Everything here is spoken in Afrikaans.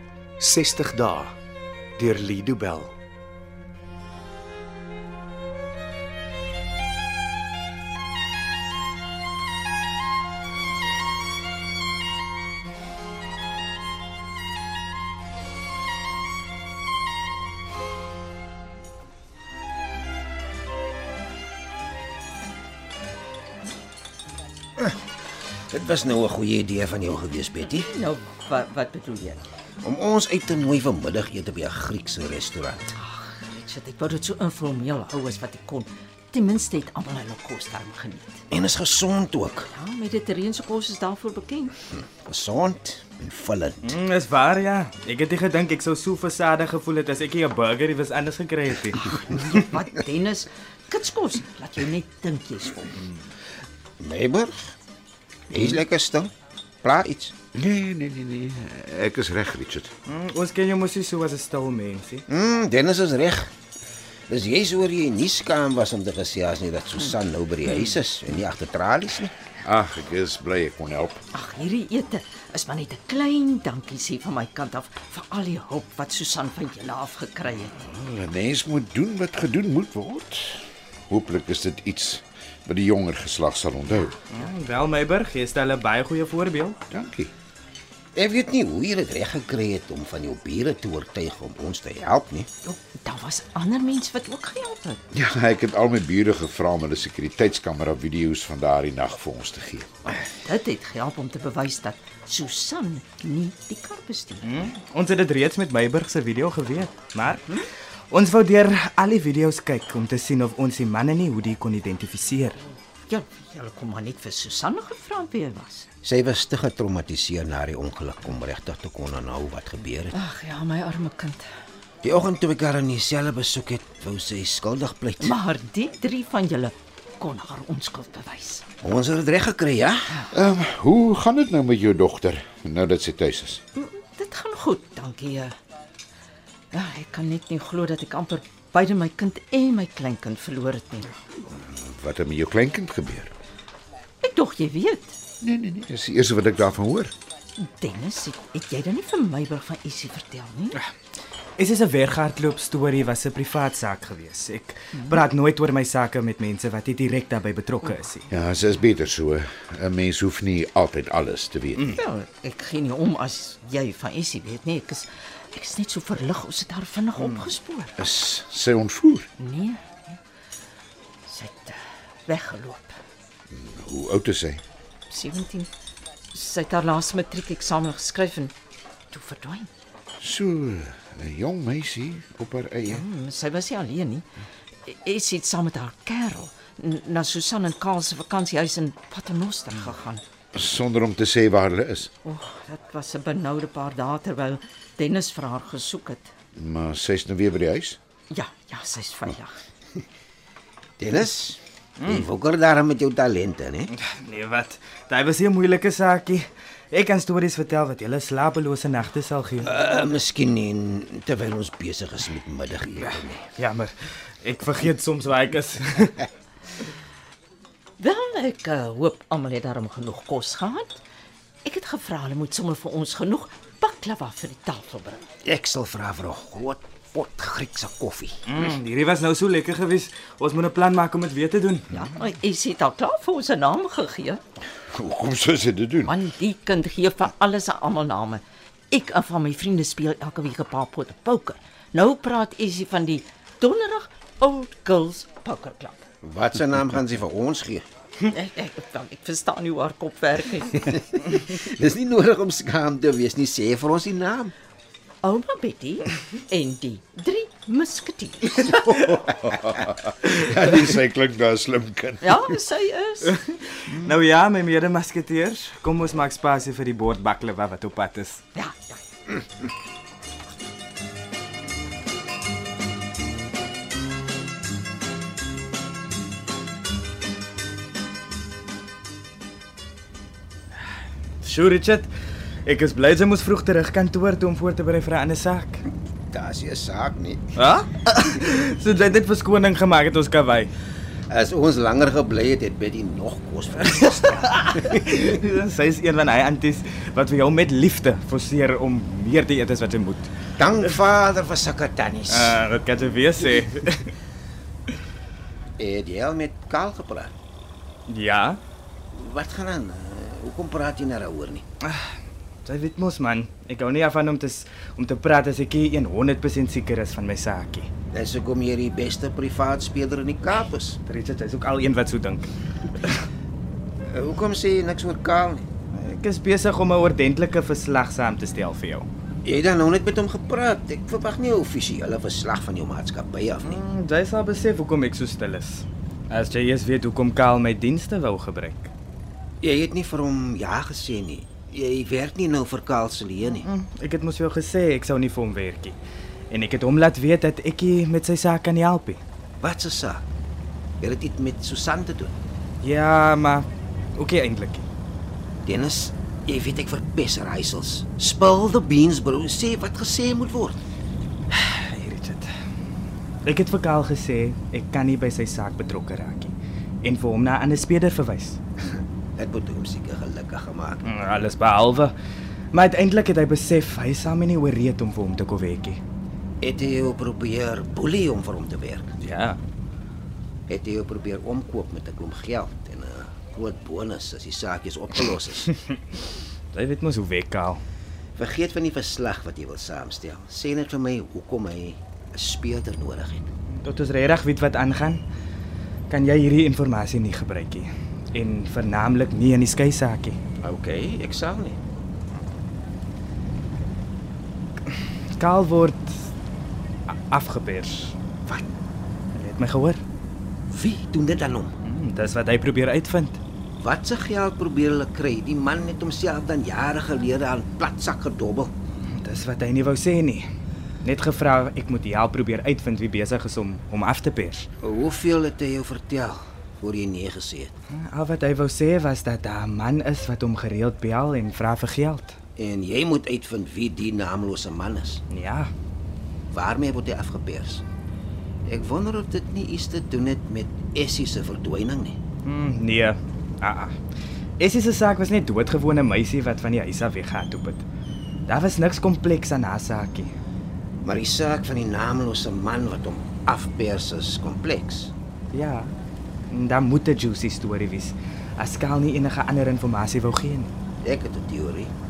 60 dae deur Lido Bell. Dit was nou 'n goeie idee van jou gewees, Betty, Nou, wat wat bedoel jy? om ons uit te nooi vir middagete by 'n Griekse restaurant. Richard, ek wou dit so informeel hou as wat ek kon. Ten minste het almal hulle kos daarom geniet. En is gesond ook. Ja, Mediterrane kos is daarvoor bekend. Gesond en vullend. Mm, is waar ja. Ek het nie gedink ek sou so versadig gevoel het as ek nie 'n burger iewers anders gekry het nie. Nou, Wat Dennis, kitskos, laat jou net dink jy's vol. Hm? Neighbor, jy's lekker stil. Praat iets. Nee, nee, nee, nee. Ek is reg, Richard. Mm, ons ken jou mos nie so as 'n stil mensie. Mm, Dennis is reg. Dis jy's oor jy nie skaam was om te gesê as nie dat Susan nou by die huis is en nie agter tralies nie. Ag, ek is bly ek kon help. Ag, hierdie ete is maar net 'n klein dankie sê van my kant af vir al die hulp wat Susan van julle af gekry het. 'n Mens moet doen wat gedoen moet word. Hooplik is dit iets wat die jonger geslag sal onthou. Ja, wel Meiburg, jy stel 'n baie goeie voorbeeld. Dankie. Ek weet nie hoe jy dit reg gekry het om van jou bure te oortuig om ons te help nie. Jo, daar was ander mense wat ook gehelp het. Ja, ek het al my bure gevra om hulle sekuriteitskamera video's van daardie nag vir ons te gee. Dit het gehelp om te bewys dat Susan nie die kar bestuur nie. Mm, ons het dit reeds met Meiburg se video geweet, maar mm, ons wou deur al die video's kyk om te sien of ons die manne nie hoe die kon identifiseer. Ja, julle kom maar net vir Susan gevra wie hy er was. Sy was te getraumatiseer na die ongeluk om regtig te kon aanhou wat gebeur het. Ag ja, my arme kind. Die oggend toe ek haar in dieselfde besoek het, wou sy skuldig pleit. Maar die drie van julle kon haar onskuld bewys. Ons het dit reg gekry, ja? Ehm, um, hoe gaan dit nou met jou dogter nou dat sy tuis is? Mm, Dit gaan goed, dankie. eh. Ja, ek kan net nie glo dat ek amper beide my kind en my kleinkind verloor het nie. Wat het met jou kleinkind gebeur? Ek dog jy weet. Nee, nee, nee, dis die eerste wat ek daarvan hoor. Dennis, het, het jy dan nie vir Meiburg van Isie vertel nie? Is is 'n weghardloop storie was 'n privaat saak gewees. Ek praat nooit oor my sake met mense wat nie direk daarbey betrokke is nie. Ja, sy is beter so. 'n Mens hoef nie altyd alles te weet nie. Wel, ek gee nie om as jy van Isie weet nie. Ek is ek is net so verlig ons het haar vinnig opgespoor. Is sy ontvoer? Hmm. Nee. nee. Sy het eh, weggeloop. Hoe oud is sy? 17. Sy het haar laaste matriekeksamen geskryf en toe verdwyn. So 'n jong meisie op haar eie. Hmm, sy was nie alleen nie. Sy het saam met haar kerel n- na Susan en Karl se vakansiehuis in Paternoster gegaan. Sonder om te sê waar hulle is. Oeg, dit was 'n benoude paar dae terwyl Dennis vir haar gesoek het. Maar sy's nou weer by die huis. Ja, ja, sy's veilig. Dennis, mm. jy wokker daar met jou talente, né? Nee, wat? Dit was 'n moeilike saakie. Ek kan stories vertel wat julle slapelose nagte sal gee. Uh, miskien nie en terwyl ons besig is met middagete nie. Jammer. Ek vergeet soms waar ek is. Wel, ek uh, hoop almal het daarom genoeg kos gehad. Ek het gevra hulle moet sommer vir ons genoeg baklava vir die tafel bring. Ek sal vra vir 'n groot pot Griekse koffie. Mm, hierdie was nou so lekker geweest. Ons moet 'n plan maak om dit weer te doen. Ja, Isie het al klaar vir ons 'n naam gegee. Hoekom sou sy dit doen? Man, die kind gee vir alles 'n almal name. Ek en van my vriende speel elke week 'n paar potte poker. Nou praat Essie van die Donderdag Old Girls Poker Club. Wat se naam gaan sy vir ons gee? ek, ek, ek, ek verstaan nie hoe haar kop werk nie. Dis nie nodig om skaam te wees nie, sê vir ons die naam. Ouma Betty en die drie musketiers. Ja, nee, sy klink nou 'n slim kind. Ja, sy is. Nou ja, my mede-masketeers, kom ons maak spasie vir die bord baklava wat op pad is. Ja, ja. Sjoe, Richard. Ek is bly jy moes vroeg terug kantoor toe om voor te berei vir 'n ander saak. Daar's 'n saak nie. Ha? so jy het net verskoning gemaak het ons kawai. As ons langer gebly het, het Betty nog kos verkies. Sy is een van hy anties wat vir jou met liefde forceer om meer te eet as wat jy moet. Dank Vader vir sulke tannies. Uh. dit Eh, kan jy weer sê. Het jy al met Kaal gepraat? ja, Wat gaan aan? Eh, Hoekom praat jy nou daaroor nie? jy weet mos man, ek hou nie van om te s- om te praat as ek nie 100% seker is van my saakie. Dis hoekom jy die beste privaat speler in die Kaap is. Richard is ook al een wat so dink. Eh, Hoekom sê jy niks oor Kaal nie? Ek is besig om 'n ordentlike verslag saam te stel vir jou. Jy het dan nou net met hom gepraat. Ek verwag nie 'n offisiële verslag van jou maatskappy af nie. Mm, jy sal besef hoekom ek so stil is. As jy eers weet hoekom Kaal my dienste wou gebruik. Jy het nie vir hom ja gesê nie. Jy werk nie nou vir Kaal se leë nie. Mm, Ek het mos vir jou gesê ek sou nie vir hom werk nie. En ek het hom laat weet dat ek nie met sy saak kan help nie. Wat se saak? Jy het dit met Susan te doen. Ja, maar okay eintlik. Dennis, jy weet ek verpes raaisels. Spill the beans bro, sê wat gesê moet word. Hey Richard. Ek het vir Kaal gesê ek kan nie by sy saak betrokke raak nie en vir hom na 'n ander speler verwys. Dit moet hom seker gelukkig gemaak. Mm, Alles behalwe maar uiteindelik het hy besef hy is saam nie oreed om vir hom te kowekie. Het jy jou probeer boelie om vir hom te werk? Ja. Het jy jou probeer omkoop met 'n klomp geld en 'n groot bonus as die saakies opgelos is? Jy weet mos hoe wek Kaal. Vergeet van die verslag wat jy wil saamstel. Sê net vir my hoekom hy 'n speurder nodig het. Tot ons regtig weet wat aangaan, kan jy hierdie inligting nie gebruik nie en vernaamlik nie in die skei saak nie. OK, ek sal nie. Kaal word a- afgepers. Wat? Jy het my gehoor? Wie doen dit aan hom? Mm, dis wat hy probeer uitvind. Wat se geld probeer hulle kry? Die man het homself dan jare gelede aan platsak gedobbel. Hmm, Dis wat hy nie wou sê nie. Net gevra ek moet die help probeer uitvind wie besig is om hom af te pers. Hoeveel het hy jou vertel voor jy nee gesê het? Hmm, Al wat hy wou sê was dat daar 'n man is wat hom gereeld bel en vra vir geld. En jy moet uitvind wie die naamlose man is. Ja, Waarmee word hy afgepers? Ek wonder of dit nie iets te doen het met Essie se verdwyning nie. Mm, nee. Ah. ah. Essie se saak was net doodgewone meisie wat van die huis af weggehardloop het. Daar was niks kompleks aan haar saakie. Maar die saak van die naamlose man wat hom afpers is kompleks. Ja. Dan moet 'n juicy storie wees. As Kaal nie enige ander inligting wou gee nie. Ek het 'n teorie.